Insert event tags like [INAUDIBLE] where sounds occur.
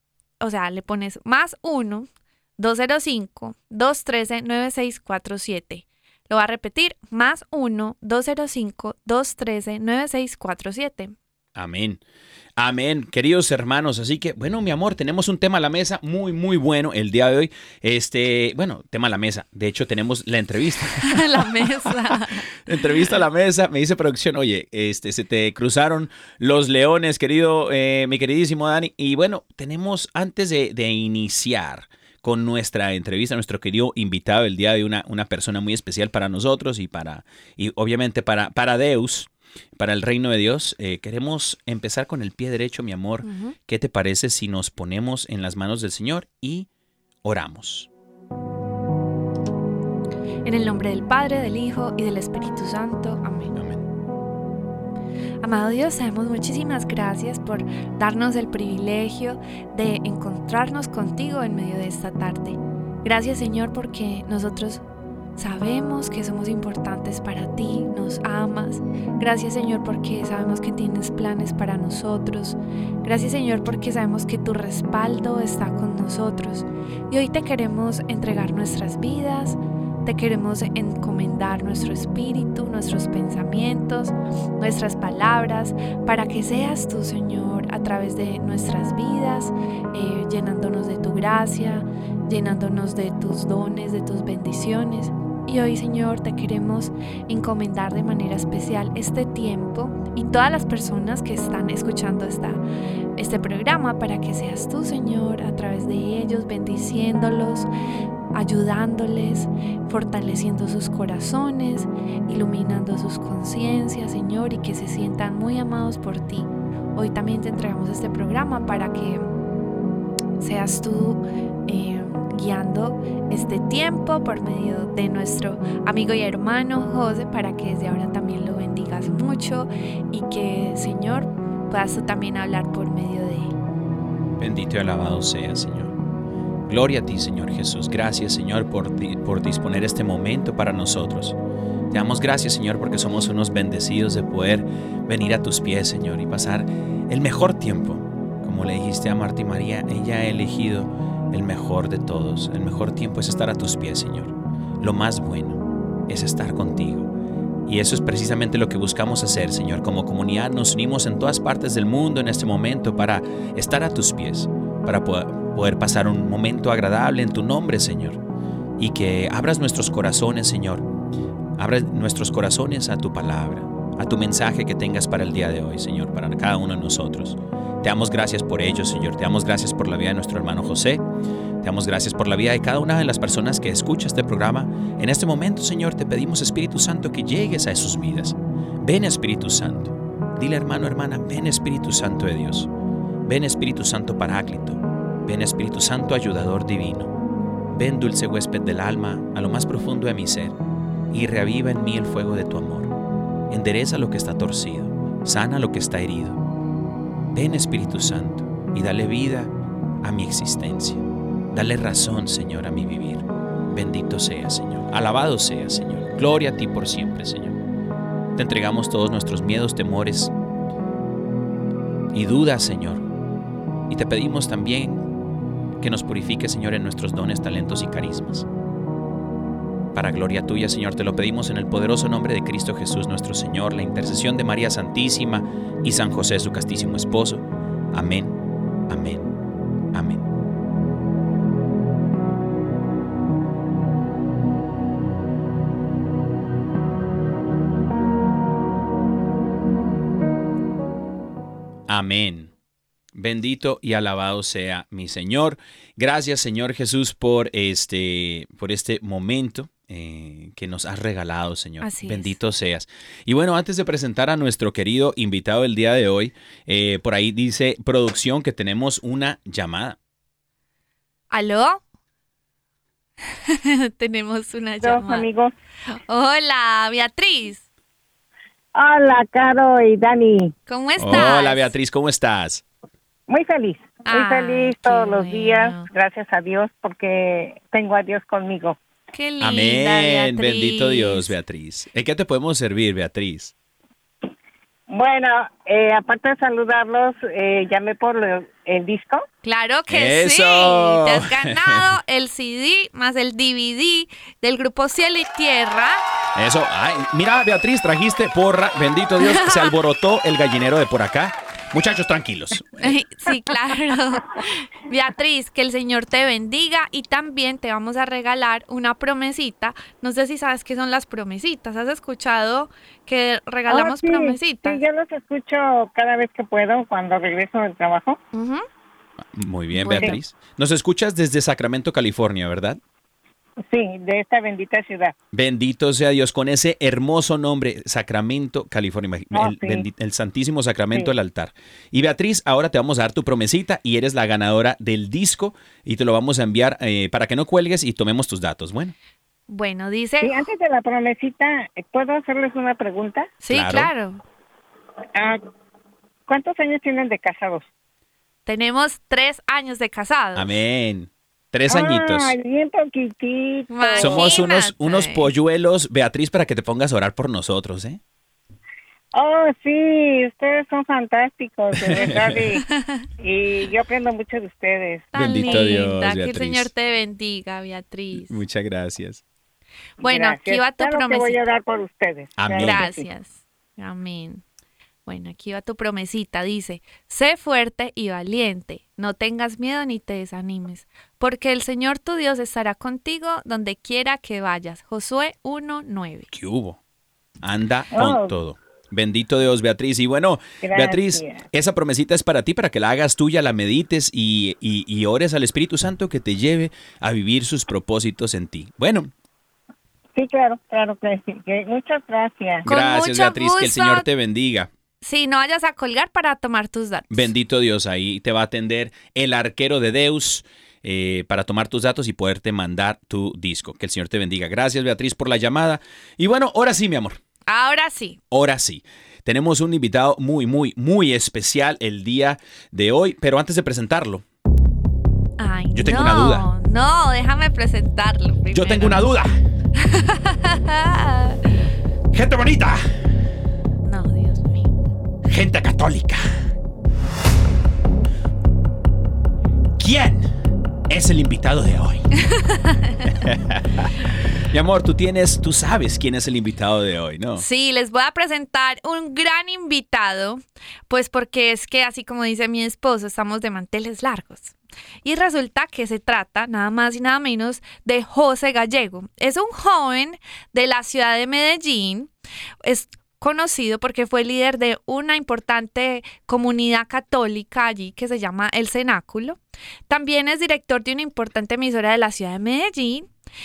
o sea, le pones más 1 205 213 9647. Lo va a repetir, más 1 205 213 9647. Amén. Amén, queridos hermanos. Así que, bueno, mi amor, tenemos un tema a la mesa muy, muy bueno el día de hoy. Este, bueno, tema a la mesa. De hecho, tenemos la entrevista. [LAUGHS] la mesa. [LAUGHS] Entrevista a la mesa, me dice producción, oye, este, se te cruzaron los leones, querido, eh, mi queridísimo Dani. Y bueno, tenemos, antes de, de iniciar con nuestra entrevista, nuestro querido invitado el día de una, una persona muy especial para nosotros y para, y obviamente para, para Deus, para el reino de Dios. Eh, queremos empezar con el pie derecho, mi amor. ¿Qué te parece si nos ponemos en las manos del Señor y oramos? En el nombre del Padre, del Hijo y del Espíritu Santo. Amén. Amén. Amado Dios, damos muchísimas gracias por darnos el privilegio de encontrarnos contigo en medio de esta tarde. Gracias Señor porque nosotros sabemos que somos importantes para ti, nos amas. Gracias Señor porque sabemos que tienes planes para nosotros. Gracias Señor porque sabemos que tu respaldo está con nosotros. Y hoy te queremos entregar nuestras vidas, te queremos encomendar nuestro espíritu, nuestros pensamientos, nuestras palabras, para que seas tú, Señor, a través de nuestras vidas, eh, llenándonos de tu gracia, llenándonos de tus dones, de tus bendiciones. Y hoy, Señor, te queremos encomendar de manera especial este tiempo y todas las personas que están escuchando esta, este programa para que seas tú, Señor, a través de ellos, bendiciéndolos, ayudándoles, fortaleciendo sus corazones, iluminando sus conciencias, Señor, y que se sientan muy amados por ti. Hoy también te entregamos este programa para que seas tú eh, guiando este tiempo por medio de nuestro amigo y hermano José, para que desde ahora también lo bendigas mucho y que, Señor, puedas tú también hablar por medio de él. Bendito y alabado sea, Señor. Gloria a ti, Señor Jesús. Gracias, Señor, por, por disponer este momento para nosotros. Te damos gracias, Señor, porque somos unos bendecidos de poder venir a tus pies, Señor, y pasar el mejor tiempo. Como le dijiste a Marta y María, ella ha elegido el mejor de todos. El mejor tiempo es estar a tus pies, Señor. Lo más bueno es estar contigo. Y eso es precisamente lo que buscamos hacer, Señor. Como comunidad nos unimos en todas partes del mundo en este momento para estar a tus pies, para poder pasar un momento agradable en tu nombre, Señor. Y que abras nuestros corazones, Señor. Abra nuestros corazones a tu palabra, a tu mensaje que tengas para el día de hoy, Señor, para cada uno de nosotros. Te damos gracias por ello, Señor. Te damos gracias por la vida de nuestro hermano José. Te damos gracias por la vida de cada una de las personas que escucha este programa. En este momento, Señor, te pedimos, Espíritu Santo, que llegues a sus vidas. Ven, Espíritu Santo. Dile, hermano, hermana, ven, Espíritu Santo de Dios. Ven, Espíritu Santo Paráclito. Ven, Espíritu Santo Ayudador Divino. Ven, dulce huésped del alma, a lo más profundo de mi ser, y reaviva en mí el fuego de tu amor. Endereza lo que está torcido, sana lo que está herido. Ven, Espíritu Santo, y dale vida a mi existencia. Dale razón, Señor, a mi vivir. Bendito sea, Señor. Alabado sea, Señor. Gloria a ti por siempre, Señor. Te entregamos todos nuestros miedos, temores y dudas, Señor. Y te pedimos también que nos purifique, Señor, en nuestros dones, talentos y carismas. Para gloria tuya, Señor, te lo pedimos en el poderoso nombre de Cristo Jesús nuestro Señor, la intercesión de María Santísima y San José, su castísimo esposo. Amén, amén, amén. Amén. Bendito y alabado sea mi Señor. Gracias, Señor Jesús, por este, por este momento eh, que nos has regalado, Señor. Así es. Bendito seas. Y bueno, antes de presentar a nuestro querido invitado el día de hoy, eh, por ahí dice producción que tenemos una llamada. ¿Aló? [LAUGHS] Tenemos una Dos llamada. amigos. Hola, Beatriz. Hola, Caro y Dani. ¿Cómo estás? Hola, Beatriz, ¿cómo estás? Muy feliz, muy Ah, feliz todos los bueno. días, gracias a Dios, porque tengo a Dios conmigo. Qué linda, Amén. Beatriz. Bendito Dios, Beatriz. ¿En qué te podemos servir, Beatriz? Bueno, eh, aparte de saludarlos, eh, llamé por el disco. Claro que sí. ¡Eso! Te has ganado [LAUGHS] el CD más el DVD del grupo Cielo y Tierra. Eso, ay, mira, Beatriz, trajiste porra, bendito Dios, se [LAUGHS] alborotó el gallinero de por acá. Muchachos, tranquilos. [LAUGHS] Sí, claro. Beatriz, que el Señor te bendiga y también te vamos a regalar una promesita. No sé si sabes qué son las promesitas. ¿Has escuchado que regalamos Ah, sí, promesitas? Sí, yo los escucho cada vez que puedo cuando regreso del trabajo. Muy bien. Beatriz. Nos escuchas desde Sacramento, California, ¿verdad? Sí, de esta bendita ciudad. Bendito sea Dios con ese hermoso nombre, Sacramento, California. Oh, el, sí. bendi- el Santísimo Sacramento Sí. del altar. Y Beatriz, ahora te vamos a dar tu promesita y eres la ganadora del disco y te lo vamos a enviar eh, para que no cuelgues y tomemos tus datos. Bueno, Bueno, dice... Sí, antes de la promesita, ¿puedo hacerles una pregunta? Sí, Claro. claro. Ah, ¿Cuántos años tienen de casados? Tenemos tres años de casados. amén. Tres añitos. Ay, bien poquitito. Imagínate. Somos unos, unos polluelos, Beatriz, para que te pongas a orar por nosotros, ¿eh? Oh, sí, ustedes son fantásticos, de verdad. Y, [LAUGHS] y yo aprendo mucho de ustedes. Tan Bendito Dios, Que el. Señor te bendiga, Beatriz. Muchas gracias. Bueno, aquí va tu Claro que voy a promesita. orar por ustedes. Amén. Gracias. Amén. Bueno, aquí va tu promesita. Dice, sé fuerte y valiente. No tengas miedo ni te desanimes, porque el Señor tu Dios estará contigo donde quiera que vayas. Josué 1.9. ¿Qué hubo? Anda Oh. con todo. Bendito Dios, Beatriz. Y bueno, Gracias. Beatriz, esa promesita es para ti, para que la hagas tuya, la medites y, y- y ores al Espíritu Santo que te lleve a vivir sus propósitos en ti. Bueno, Sí, claro, claro que sí. muchas gracias. Con gracias, mucho Beatriz. Que el. Señor te bendiga. Sí, no vayas a colgar para tomar tus datos. Bendito Dios, ahí te va a atender el arquero de Deus eh, para tomar tus datos y poderte mandar tu disco. Que el Señor te bendiga. Gracias, Beatriz, por la llamada. Y bueno, ahora sí, mi amor. Ahora sí. Ahora sí. Tenemos un invitado muy, muy, muy especial el día de hoy, pero antes de presentarlo, Ay, Yo tengo no, una duda. No, déjame presentarlo. yo tengo una duda. [LAUGHS] Gente bonita, no, Dios mío. gente católica. ¿Quién es el invitado de hoy? [LAUGHS] Mi amor, tú tienes, tú sabes quién es el invitado de hoy, ¿no? Sí, les voy a presentar un gran invitado, pues porque es que así como dice mi esposo, estamos de manteles largos. Y resulta que se trata nada más y nada menos de José Gallego. Es un joven de la ciudad de Medellín. Es conocido porque fue líder de una importante comunidad católica allí que se llama El Cenáculo. También es director de una importante emisora de la ciudad de Medellín.